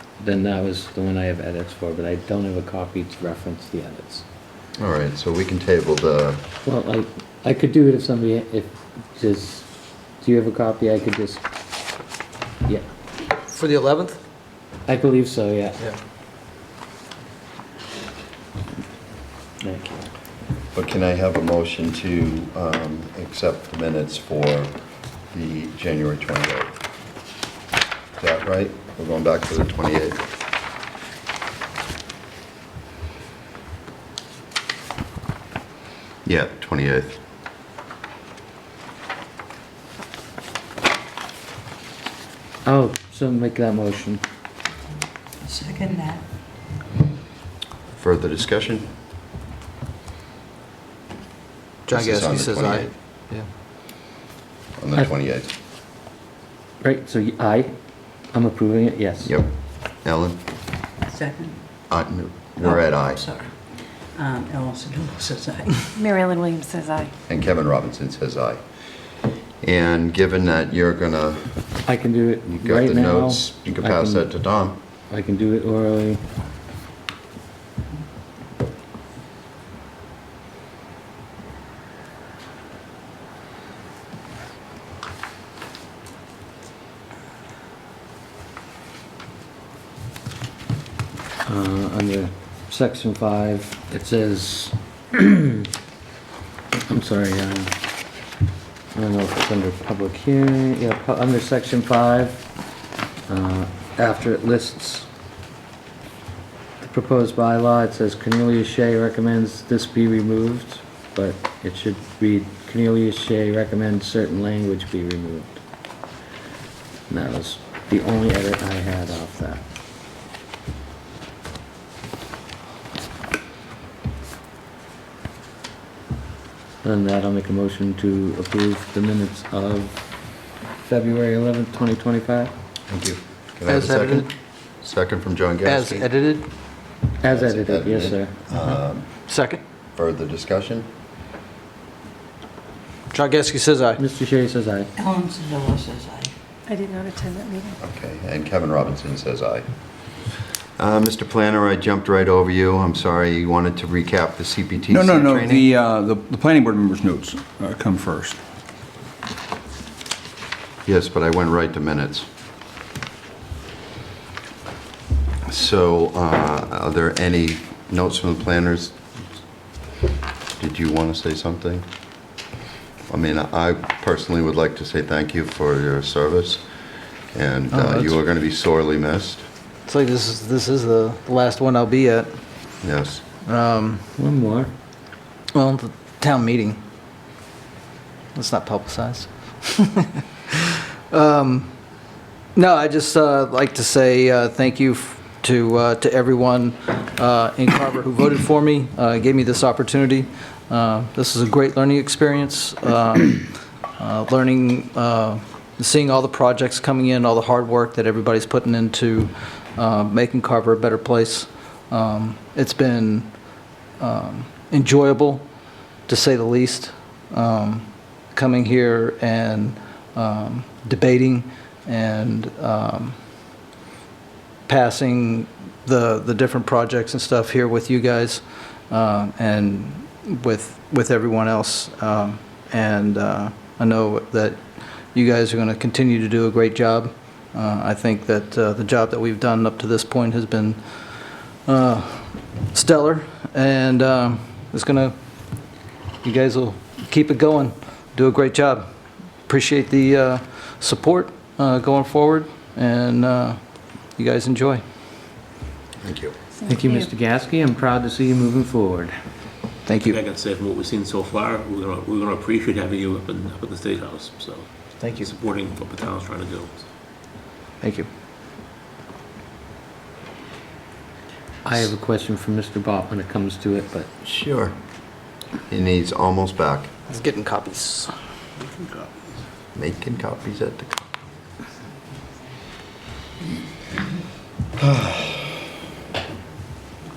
then that was the one I have edits for, but I don't have a copy to reference the edits. All right, so we can table the, Well, I, I could do it if somebody, if, just, do you have a copy? I could just, yeah, For the 11th? I believe so, yeah. Yeah. Thank you. but can I have a motion to um, accept the minutes for the January 28th? Is that right? We're going back to the 28th. Yeah, 28th. Oh, so make that motion. Second that. Further discussion? John This is on Gasky the says aye. 28th. Yeah. On the I- 28th. Right, so y- I, I'm approving it, yes. Yep. Ellen? Second? Uh, no, We're at Oh, aye. Sorry. Um, Ellen Sedillo says aye. Mary Ellen Williams says aye. And Kevin Robinson says aye. And given that you're gonna, I can do it you got right the now. notes, you can I pass that to Tom. I can do it orally. Uh, under section five, it says, I'm sorry, um, I don't know if it's under public hearing, yeah, pu- under section five, uh, after it lists the proposed bylaw, it says Cornelius Shea recommends this be removed, but it should read Cornelius Shea recommends certain language be removed. And that was the only edit I had off that. Other than that, I'll make a motion to approve the minutes of February 11th, 2025, Thank you. Can I have a As edited. second? Second from John As Gasky. edited, as edited, yes, sir. edited. Um, second. Further discussion? John Gasky says aye. Mr. Shea says aye. Ellen Sedillo says aye. I did not attend that meeting. Okay, and Kevin Robinson says aye. Uh, Mr. Planner, I jumped right over you. I'm sorry. You wanted to recap the CPTC training? No, no, no, the, uh, the the planning board members' notes uh, come first. Yes, but I went right to minutes. So uh, are there any notes from the planners? Did you want to say something? I mean, I personally would like to say thank you for your service, and Oh, uh, you that's- are going to be sorely missed. It's like this is, this is the the last one I'll be at. Yes. Um, One more. Well, the town meeting. Let's not publicize. Um, No, I just uh, like to say uh, thank you f- to, uh, to everyone uh, in Carver who voted for me, uh, gave me this opportunity. Uh, This is a great learning experience, um, uh, learning, uh, seeing all the projects coming in, all the hard work that everybody's putting into uh, making Carver a better place. Um, It's been um, enjoyable, to say the least, um, coming here and um, debating and um, passing the, the different projects and stuff here with you guys um, and with, with everyone else. Um, And uh, I know that you guys are going to continue to do a great job. Uh, I think that uh, the job that we've done up to this point has been uh, stellar, and um, it's gonna, you guys will keep it going, do a great job. Appreciate the uh, support uh, going forward, and uh, you guys enjoy. Thank you. Thank you, Mr. Gasky. I'm proud to see you moving forward. Thank I you. can say from what we've seen so far, we're gonna, we're gonna appreciate having you up in, up at the State House, so. Thank you. Supporting what the town's trying to do. Thank you. I have a question for Mr. Bott when it comes to it, but Sure. He needs almost back, It's getting copies. making copies at the... co-